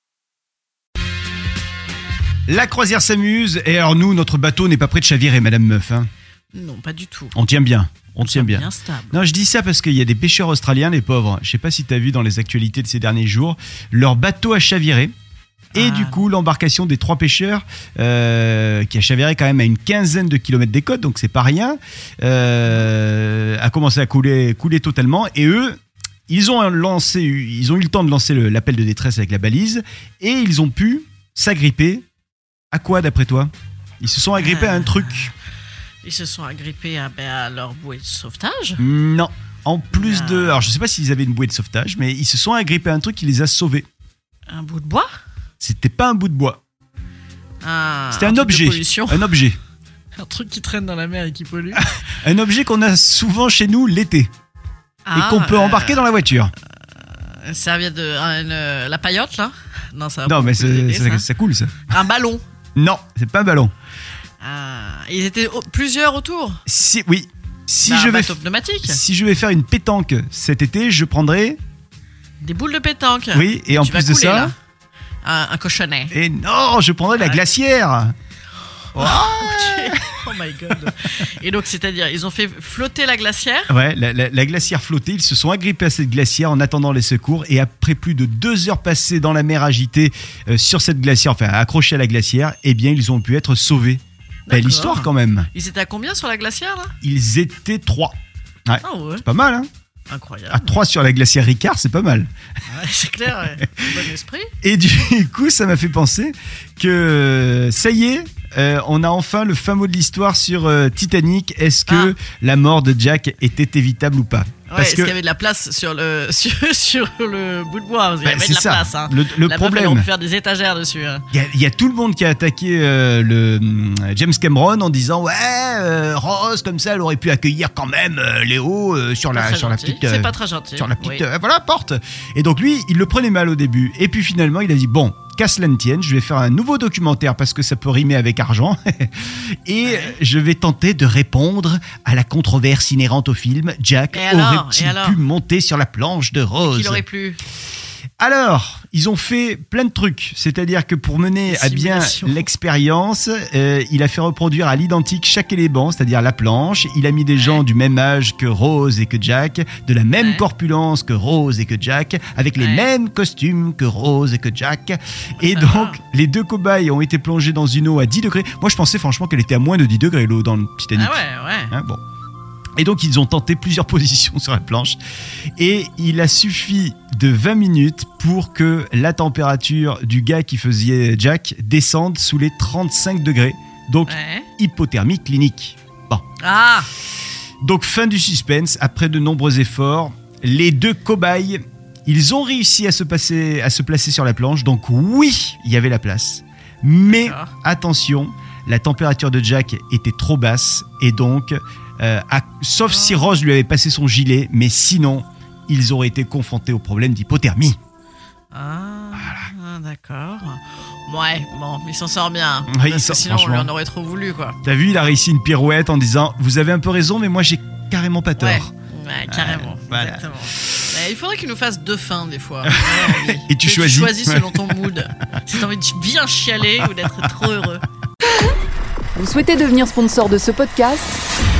La croisière s'amuse et alors nous, notre bateau n'est pas prêt de chavirer, Madame Meuf. hein. Non, pas du tout. On tient bien, on tient bien. Bien stable. Non, je dis ça parce qu'il y a des pêcheurs australiens, les pauvres. Je sais pas si t'as vu dans les actualités de ces derniers jours, leur bateau a chaviré. Et Ah. du coup, l'embarcation des trois pêcheurs, euh, qui a chaviré quand même à une quinzaine de kilomètres des côtes, donc c'est pas rien, euh, a commencé à couler, couler totalement. Et eux, ils ont lancé, ils ont eu le temps de lancer le- l'appel de détresse avec la balise, et ils ont pu s'agripper. À quoi, d'après toi Ils se sont agrippés à un truc. Ils se sont agrippés à, ben, à leur bouée de sauvetage. Non. En plus Ah. de. Alors, je sais pas s'ils avaient une bouée de sauvetage, mais ils se sont agrippés à un truc qui les a sauvés. Un bout de bois. C'était pas un bout de bois. Ah, C'était un, truc de objet. pollution. Un objet. Un truc qui traîne dans la mer et qui pollue. Un objet qu'on a souvent chez nous l'été Ah, Ah, et qu'on euh, peut embarquer dans la voiture. dans. euh, Ça vient de. un, euh, la paillote, là Non, ça va Non, pas mais beaucoup c'est- t'aider, c'est- ça, ça. coule ça. Un ballon. Non, c'est pas un ballon. Ah, ils étaient au- plusieurs autour. Si, oui. Si D'un je, vais, Bah, bateau pneumatique. si je vais faire une pétanque cet été, je prendrai. Des boules de pétanque. Oui, et en Tu vas plus de couler, ça. là. Un, un cochonnet. Et non, je prendrai la Ouais. glacière. Ok. Oh my god. Et donc, c'est-à-dire, ils ont fait flotter la glacière. Ouais, la, la- la glacière flottait. Ils se sont agrippés à cette glacière en attendant les secours. Et après plus de deux heures passées dans la mer agitée euh, sur cette glacière, enfin accrochés à la glacière, eh bien, ils ont pu être sauvés. Belle D'accord. histoire quand même. Ils étaient à combien sur la glacière, là Ils étaient trois. Ah ouais, C'est pas mal, hein À incroyable. trois sur la glacière Ricard, c'est pas mal. Ouais, c'est clair, ouais. bon esprit. Et du coup, ça m'a fait penser que ça y est, euh, on a enfin le fameux de l'histoire sur euh, Titanic. Est-ce que la mort de Jack était évitable ou pas Ah. Ouais, est-ce qu'il y avait de la place sur le, sur, sur le bout de bois Il y Bah, avait c'est de la ça. place. Hein. Le, le la problème. on peut faire des étagères dessus. hein. Il y, a- il y a tout le monde qui a attaqué euh, le hum, James Cameron en disant ouais euh, Rose comme ça elle aurait pu accueillir quand même euh, Léo euh, sur Pas la très sur la gentil. petite euh, C'est pas très gentil. sur la petite oui. euh, voilà porte et donc lui il le prenait mal au début et puis finalement il a dit bon qu'à cela ne tienne je vais faire un nouveau documentaire parce que ça peut rimer avec argent et Ouais. je vais tenter de répondre à la controverse inhérente au film Jack Et alors Et aurait-il alors pu monter sur la planche de Rose Qu'il aurait plu. euh, alors, ils ont fait plein de trucs, c'est-à-dire que pour mener Des à bien simulations. l'expérience, euh, il a fait reproduire à l'identique chaque élément, c'est-à-dire la planche. Il a mis des gens du même âge que Rose et que Jack, de la même Ouais. corpulence que Rose et que Jack, avec les Ouais. Ah. mêmes costumes que Rose et que Jack. Et ça donc, va. les deux cobayes ont été plongés dans une eau à 10 degrés. Moi, je pensais franchement qu'elle était à moins de 10 degrés l'eau dans le Titanic. Ah ouais, ouais. Hein, bon. Et donc ils ont tenté plusieurs positions sur la planche. Et il a suffi de 20 minutes pour que la température du gars qui faisait Jack descende sous les 35 degrés. Donc Ouais. hypothermie clinique. Ah Donc fin du suspense, après de nombreux efforts, les deux cobayes, ils ont réussi à se, passer, à se placer sur la planche. Donc oui, il y avait la place. Mais Ah, D'accord. attention, la température de Jack était trop basse et donc, euh, à- sauf si Rose lui avait passé son gilet, mais sinon, ils auraient été confrontés au problème d'hypothermie. Ah, ah, d'accord. Ouais, bon, il s'en sort bien. Ouais, il Parce s'en- que sinon, on lui en franchement. aurait trop voulu, quoi. T'as vu, il a réussi une pirouette en disant Vous avez un peu raison, mais moi j'ai carrément pas tort. Ouais. Ouais, carrément. voilà. Exactement. Ouais, il faudrait qu'il nous fasse deux fins des fois. Vraiment, oui. Et tu Que choisis. selon ton mood. si t'as envie de bien chialer ou d'être trop heureux. Vous souhaitez devenir sponsor de ce podcast